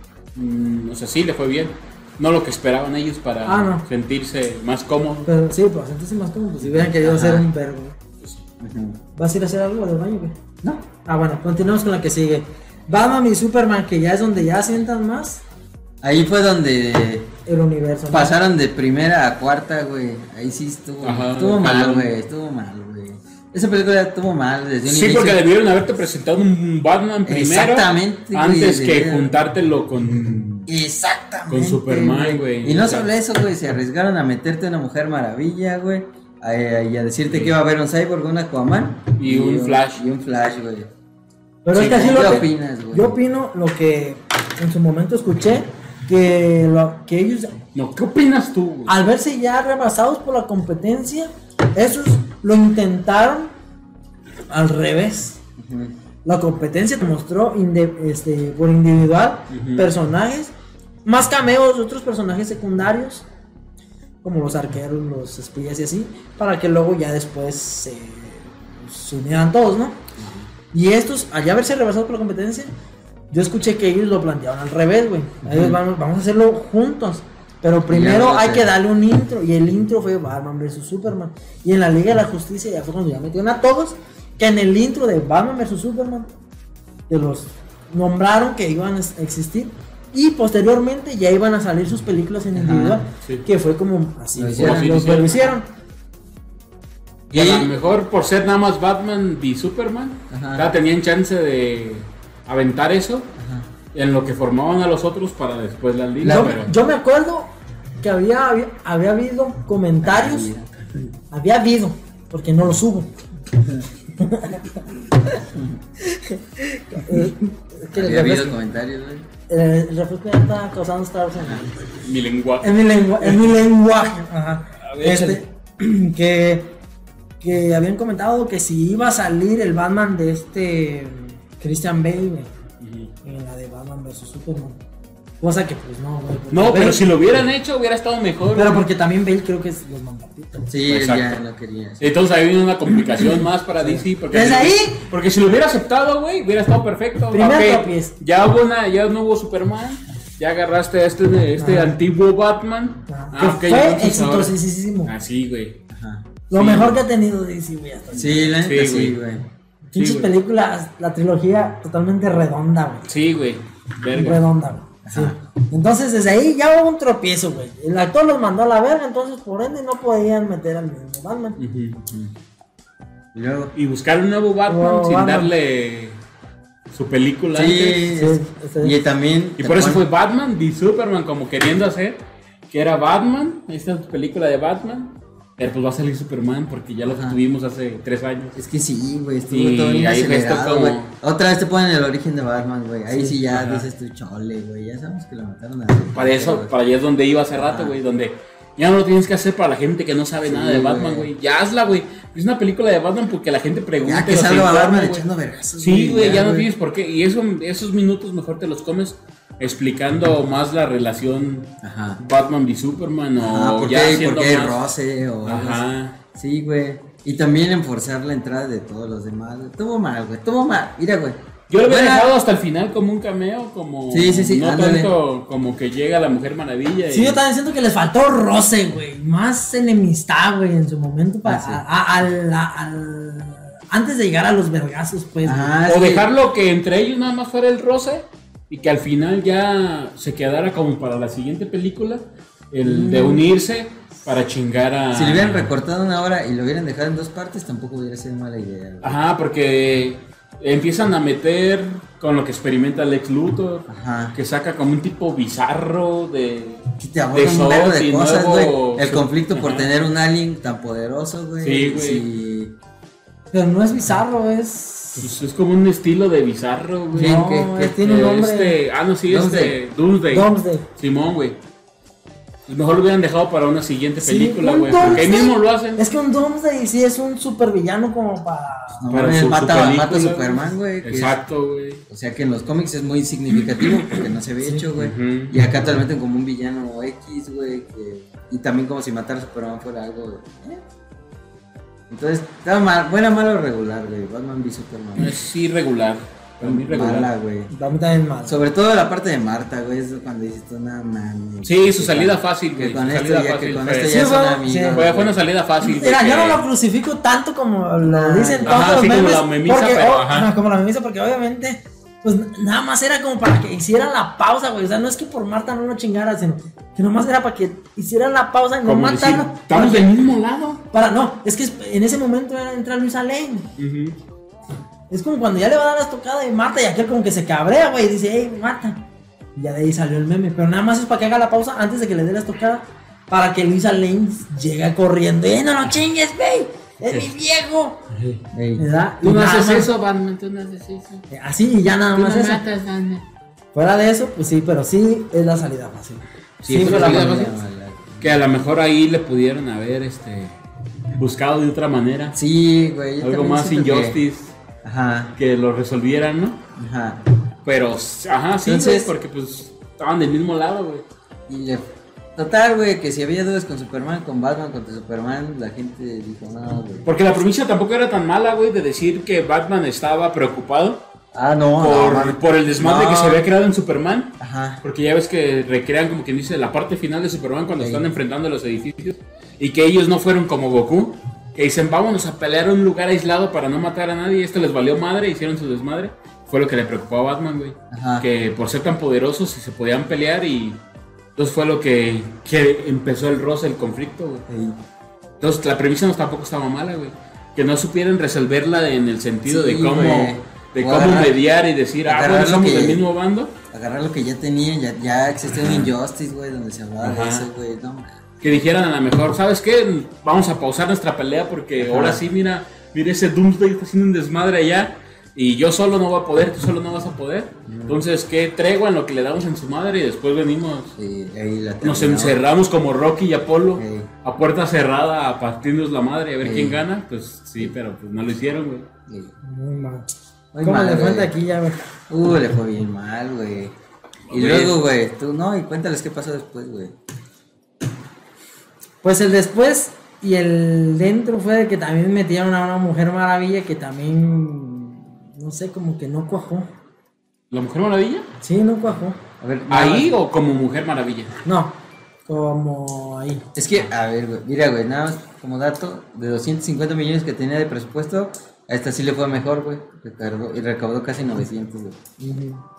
Mm, o sea, sí le fue bien. No lo que esperaban ellos para Ah, no. sentirse más cómodos. Pero sí, pues entonces más como si hubieran querido Ajá. hacer un verbo. ¿Vas a ir a hacer algo del baño, güey? No. Ah, bueno, continuamos con la que sigue. Batman y Superman, que ya es donde ya sientan más Ahí fue donde el universo. ¿no? pasaron de primera a cuarta, güey. Ahí sí estuvo. Ajá, estuvo mal, güey. Estuvo mal, güey. Esa película estuvo mal desde un Sí, inicio. porque debieron haberte presentado un Batman primero. Exactamente, güey, Antes que debieron. juntártelo con. Exactamente. Con Superman, güey. Y no solo eso, güey. Se arriesgaron a meterte una mujer maravilla, güey. A, y a decirte que iba a haber un cyborg, un Aquaman. Y un Flash. Y un Flash, güey. Pero Sí, es que así ¿qué lo que- opinas, güey? Yo opino lo que en su momento escuché, que, lo, que ellos, No, ¿qué opinas tú, güey? al verse ya rebasados por la competencia, esos lo intentaron al revés. La competencia te mostró este, por individual personajes, más cameos de otros personajes secundarios, como los arqueros, los espías y así, para que luego ya después se, se unieran todos, ¿no? Y estos, allá verse rebasados por la competencia, yo escuché que ellos lo plantearon al revés, güey. Ellos van- vamos a hacerlo juntos. Pero primero hay que darle un intro. Y el intro fue Batman vs Superman. Y en la Liga de la Justicia ya fue cuando ya metieron a todos. Que en el intro de Batman vs Superman, que los nombraron que iban a existir. Y posteriormente ya iban a salir sus películas en individual. sí. Que fue como así. Sí, lo- hicieron. lo hicieron. Y a lo mejor por ser nada más Batman y Superman, Ajá. ya tenían chance de aventar eso Ajá. en lo que formaban a los otros para después la liga. Yo, pero yo me acuerdo que había, había, había habido comentarios. Había habido, porque no los hubo. Eh, que Había habido comentarios, eh, el refresco ya está causando estragos en, mi lenguaje. en mi, lengua, en mi lenguaje. Ajá. A ver, Este, que, que habían comentado que si iba a salir el Batman de este Christian Bale güey, en la de Batman vs Superman. Cosa que pues no, güey. No, Bale- pero si lo hubieran hecho hubiera estado mejor. Pero güey. porque también Bale creo que es los mandatitos. Sí, él Exacto. ya no quería. sí. Entonces ahí viene una complicación más para DC. Porque Desde si- ahí- Porque si lo hubiera aceptado, güey, hubiera estado perfecto. Primer Ok, tropiezo. ya hubo una, ya no hubo Superman. Ya agarraste a este, este antiguo Batman. Ajá. Ah, que ok, fue exitosísimo. Así, güey. Ajá. Lo sí. mejor que ha tenido DC, güey. hasta. Sí, la Sí, güey. güey. Pinches Sí, películas, la trilogía totalmente redonda, güey. Sí, güey. Verga. Redonda, güey. Sí. Entonces, desde ahí ya hubo un tropiezo, güey. El actor los mandó a la verga, entonces por ende no podían meter al mismo Batman. Y buscar un nuevo Batman Nuevo sin Batman. darle su película Sí, antes. Sí, es- ese- y también. Y por eso fue Batman y Superman como queriendo hacer que era Batman, esta película de Batman, pero pues va a salir Superman porque ya lo tuvimos hace tres años. Es que sí, güey, estuvo Y todo bien ahí acelerado, como-. Otra vez te ponen el origen de Batman, güey. Ahí sí, ya Ajá. dices tú, chole, güey. Ya sabemos que lo mataron a. Para eso, para allá es donde iba hace rato, güey, donde Ya no lo tienes que hacer para la gente que no sabe Sí, nada de Batman, güey. Ya hazla, güey. Es una película de Batman porque la gente pregunta. Ya que salga Batman echando vergazos. Sí, güey, ya no güey. tienes por qué. Y eso, esos minutos mejor te los comes explicando más la relación Ajá. Batman y Superman o Ah, ¿por ya qué, por qué más- roce o? Ajá. Sí, güey. Y también enforzar la entrada de todos los demás. Estuvo mal, güey. Estuvo mal. Mira, güey. Yo lo hubiera Buena- dejado hasta el final como un cameo, como Sí, sí, sí, no ándale. tanto como que llega la Mujer Maravilla. y- Sí, yo también siento que les faltó roce, güey. Más enemistad, güey, en su momento. Para, Ah, al- antes de llegar a los vergazos, pues. o dejarlo que entre ellos nada más fuera el roce y que al final ya se quedara como para la siguiente película, el de unirse para chingar a... Si le hubieran recortado una hora y lo hubieran dejado en dos partes, tampoco hubiera sido mala idea. güey. Ajá, porque empiezan a meter con lo que experimenta Lex Luthor, Ajá. que saca como un tipo bizarro de... Que te de un de y cosas, nuevo- güey. El conflicto por tener un alien tan poderoso, güey. Sí, güey. Sí. Pero no es bizarro, es. Pues es como un estilo de bizarro, güey. Sí, no, que- que- él tiene un Eh, nombre. Este, ah, no, sí, Doomsday. este, Doomsday. Doomsday. Simón, güey. Pues mejor lo hubieran dejado para una siguiente Sí, película, güey. porque ahí mismo lo hacen. Es que un Doomsday sí es un super villano como para. No Para su- su mata, a Superman, güey. Exacto, güey. O sea que en los cómics es muy significativo porque no se había hecho, güey. Y acá te lo meten como un villano X, güey. que- Y también como si matar a Superman fuera algo. eh. Entonces, estaba mal, buena, malo o regular, güey. Batman v Superman. Es irregular. Para mí regular. Mala, güey. Para mí también mal. Sobre todo la parte de Marta, güey. Es cuando dices tú, mames. Sí, su salida fácil, Que güey. con esto ya, que con esto ya son amigos. sí. Fue, una salida fácil. Mira, yo no lo crucifico tanto como lo dicen ajá, todos los sí, como memes. la memisa, porque, pero, oh, ajá. ajá, como la memisa, porque obviamente, pues nada más era como para que hicieran la pausa, güey. O sea, no es que por Marta no lo chingara, sino que nomás era para que hicieran la pausa y no matarlo. estamos del mismo lado. Para, no, es que en ese momento era entrar Luisa Lane. Ujú. Es como cuando ya le va a dar la estocada de Marta y aquel como que se cabrea, güey, y dice, hey, Marta. Y ya de ahí salió el meme. Pero nada más es para que haga la pausa antes de que le dé la estocada. Para que Luisa Lane llegue corriendo. ¡Eh, no lo chingues, güey! ¡Es mi viejo! ¿Verdad? Tú no haces eso, Batman, tú no haces eso. Eh, Así y ya nada más eso. Fuera de eso, pues sí, pero sí es la salida fácil. Sí, fue fue la salida fácil. Que a lo mejor ahí le pudieron haber este buscado de otra manera. Sí, güey. Algo más siento que- injustice. Ajá, Que lo resolvieran, ¿no? ajá. Pero, ajá, sí, Entonces- güey, porque pues estaban del mismo lado, güey. Y le- Total, güey, que si había dudas con Superman, con Batman, contra Superman, la gente dijo, no, güey. Porque la provincia tampoco era tan mala, güey, de decir que Batman estaba preocupado Ah, no, por, no, por el desmadre No. que se había creado en Superman. Ajá. Porque ya ves que recrean, como quien dice, la parte final de Superman cuando Sí. están enfrentando los edificios. Y que ellos no fueron como Goku. Que dicen, vámonos a pelear a un lugar aislado para no matar a nadie. Esto les valió madre, hicieron su desmadre. Fue lo que le preocupó a Batman, güey. Ajá. Que por ser tan poderosos, se podían pelear y... Entonces fue lo que, que empezó el roce, el conflicto, güey. Ey. Entonces la premisa no tampoco estaba mala, güey. Que no supieran resolverla en el sentido de cómo, güey. de cómo agarrar- mediar y decir, ah, agarrar bueno, somos que- del mismo bando. Agarrar lo que ya tenían, ya, ya existía un Injustice, güey, donde se hablaba de eso, güey. No, Que dijeran a lo mejor, ¿sabes qué? Vamos a pausar nuestra pelea porque Ajá. ahora sí, mira, mira ese Doomsday está haciendo un desmadre allá. Y yo solo no voy a poder, tú solo no vas a poder. Entonces, ¿qué tregua en lo que le damos en su madre? Y después venimos, sí, ahí la nos encerramos como Rocky y Apolo Sí. a puerta cerrada a partirnos la madre a ver Sí. quién gana. Pues sí, pero pues no lo hicieron, güey. Sí. Muy mal. Muy ¿Cómo mal, le fue de aquí ya, güey? Uh, le fue bien mal, güey. Y luego, güey, tú no, y cuéntales qué pasó después, güey. Pues el después y el dentro fue de que también metieron a una mujer maravilla que también, no sé, como que no cuajó. ¿La Mujer Maravilla? Sí, no cuajó. A ver, ¿Ahí o como Mujer Maravilla? No, como ahí. Es que, a ver, güey, mira, güey, nada más como dato, de 250 millones que tenía de presupuesto, a esta sí le fue mejor, güey. Recaudó, y recaudó casi 900, güey.